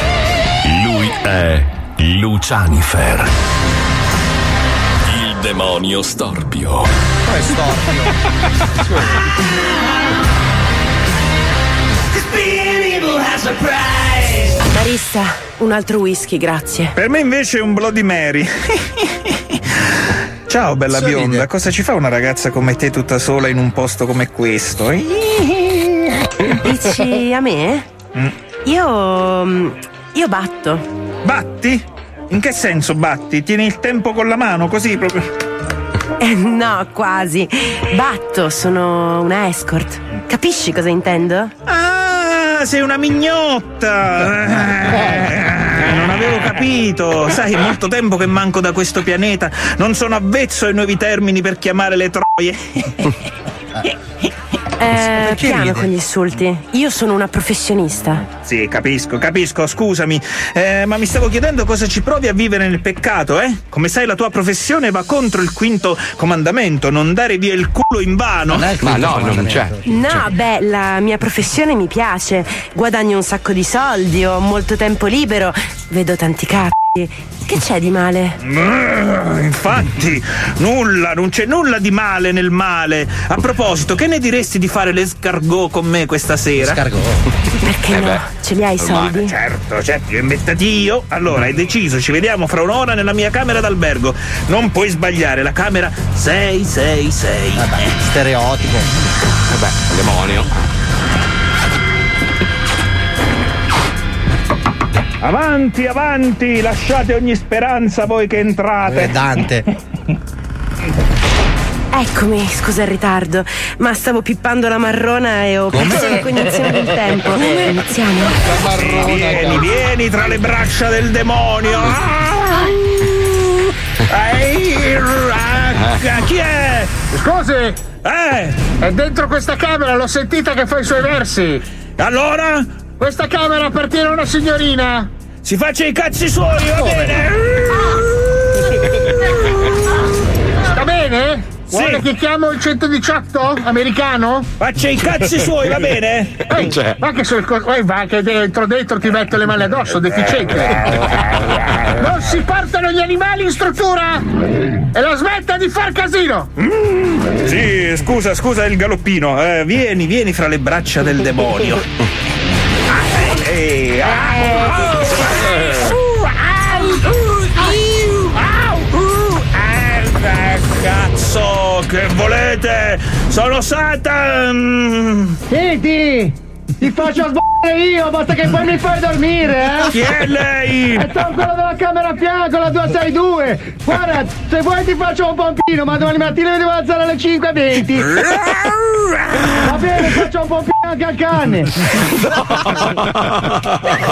Lui è Lucianifer. Il demonio storpio. Come Barista, un altro whisky, grazie. Per me invece è un Bloody Mary. Ciao bella Sorride. bionda, cosa ci fa una ragazza come te tutta sola in un posto come questo? eh? Dici a me? Mm. Io. mm, Io batto. Batti? In che senso batti? Tieni il tempo con la mano così proprio. Eh, no, quasi. Batto, sono una escort. Capisci cosa intendo? Ah, sei una mignotta! Eh, non avevo capito. Sai, è molto tempo che manco da questo pianeta. Non sono avvezzo ai nuovi termini per chiamare le troie. Eh, Perché piano ride? con gli insulti. Io sono una professionista. Sì, capisco, capisco, scusami, Eh, ma mi stavo chiedendo cosa ci provi a vivere nel peccato, eh? Come sai la tua professione va contro il quinto comandamento, non dare via il culo in vano. Ma no, non c'è. Esatto, No, beh, la mia professione mi piace. Guadagno un sacco di soldi, ho molto tempo libero, vedo tanti c***i. Che c'è di male? Mm, Infatti, nulla, non c'è nulla di male nel male. A proposito, che ne diresti di fare l'escargot con me questa sera? L'escargot? Eh Perché no? Ce li hai i soldi? Certo, certo, io inventati io. Allora, hai deciso, ci vediamo fra un'ora nella mia camera d'albergo. Non puoi sbagliare, la camera 666. Vabbè, Eh stereotipo. Eh Vabbè, demonio. Avanti, avanti, lasciate ogni speranza voi che entrate. Eh, Dante. Eccomi, scusa il ritardo, ma stavo pippando la marrona e ho perso la cognizione del tempo. Iniziamo. vieni, vieni tra le braccia del demonio. Ah! Mm. Ehi, racca, chi è? Eh. Scusi! Eh! È dentro questa camera, l'ho sentita che fa i suoi versi! Allora? Questa camera appartiene a una signorina! Oh. Si faccia i cazzi suoi, va bene! Ah. Sta bene? Sì. Vuole che chiamo il 118 americano? Faccia i cazzi suoi, va bene? Ehi, va che sul co- eh, va che dentro dentro ti metto le mani addosso, Eh. deficiente! Non si portano gli animali in struttura! E la smetta di far casino! Sì, scusa, scusa il galoppino. Eh, vieni, vieni fra le braccia del demonio. Ah, eh, eh, ah. Cazzo, che volete? Sono Mm. Satan! Senti, ti faccio sbagliare io, basta che poi mi fai dormire, eh! Chi è lei? Eh, È Tom, quello della camera a fianco, la 262! Guarda, se vuoi ti faccio un pompino, ma domani mattina mi devo alzare alle 5.20! Va bene, faccio un pompino anche al cane!